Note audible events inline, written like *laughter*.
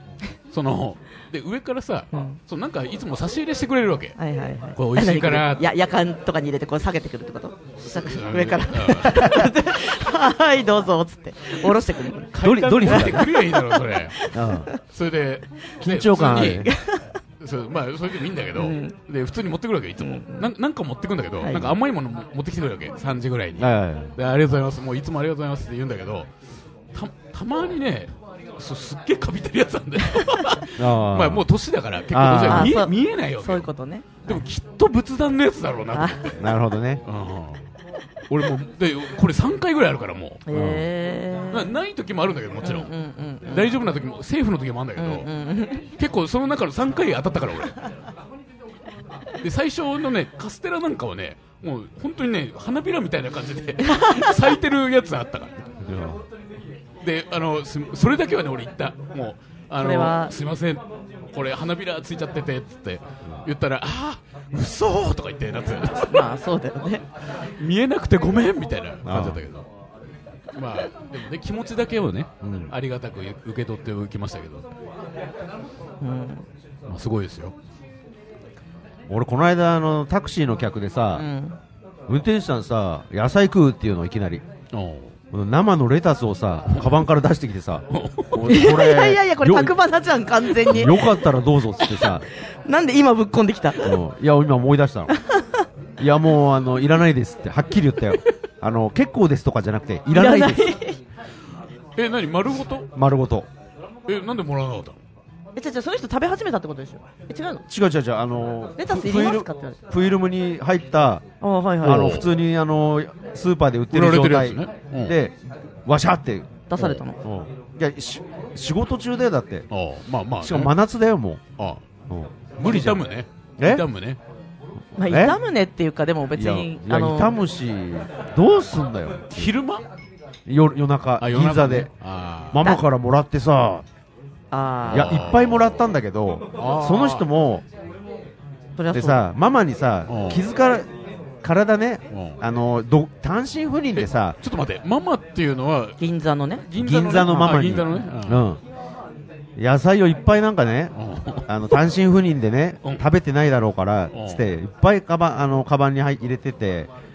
そので上からさ、うんそうなんかいつも差し入れしてくれるわけ。はいはいはいこれ美味しいから *laughs* や夜間とかに入れてこう下げてくるってことうん上からうん *laughs* はいどうぞっつって下ろして *laughs* くるドリドリフ買だってよくりゃいいだろそれうんそれで緊張感あるねで普通にそうまあそれでもいいんだけど、うんで普通に持ってくるわけいつも、なん、なんか持ってくんだけど、はいなんか甘いものも持ってきてくるわけ3時ぐらいに、はいはいはいでありがとうございますもういつもありがとうございますって言うんだけどたたまにねそうすっげえかびてるや *laughs* つなんだよあーまあもう年だから結構年だからあー見えそう見えないよそういうことねでもきっと仏壇のやつだろうなあとなるほどね思って、うん、俺もうでこれ3回ぐらいあるからもへう、えなない時もあるんだけどもちろん、うんうん大丈夫な時もセーフの時もあるんだけど、うんうん結構その中の3回当たったから俺で最初のねカステラなんかはねもう本当にね花びらみたいな感じ *laughs* で咲いてるやつあったからであのすそれだけはね俺言ったもうあそれのはすいませんこれ花びらついちゃっててっつって言ったら「ああ嘘とか言ってなんつうのまあそうだよね見えなくてごめんみたいな感じだったけどまあでもね気持ちだけをね、んありがたく受け取っておきましたけど、うんまあ、すごいですよ俺この間あのタクシーの客でさ、うん運転手さんさ野菜食うっていうのいきなりおう生のレタスをさカバンから出してきてさ *laughs* こいやいやいやこれ角よ花じゃん完全によかったらどうぞっつってさ *laughs* なんで今ぶっこんできたうんいや今思い出したのいやもうあのいらないですってはっきり言ったよあの結構ですとかじゃなくていらないですえ何丸ごと丸ごとえなんでもらわなかったのえ違う違うその人食べ始めたってことでしょえ違うの違う違う違うあのレタスいりますかって言われてフィルムに入ったあはいあはのい普通にあのスーパーで売ってる状売られ態てるやつねうんで、わしゃって、出されたのうんいやし仕事中だよ、だって、ああまあまあ、ね、しかも真夏だよ、もああう、うん無理じゃん痛むねえ痛むねまあえ痛むねっていうかでも別いやにいあやの痛むし、どうすんだよ、昼間夜夜中、あ夜銀座中ねで、あママからもらってあさ、いーや、いっぱいもらったんだけどあー、その人も、そりゃそでうさ、ママにさうん、傷から、体ねう、んあのど単身赴任でさあ、ちょっと待ってママっていうのは銀座のね銀座の,、銀座のママあに、銀座のねうあん、野菜をいっぱいなんかね、ああの単身赴任でねうん、食べてないだろうからうん、つって、いっぱいカバンあのカバンに入入れてて、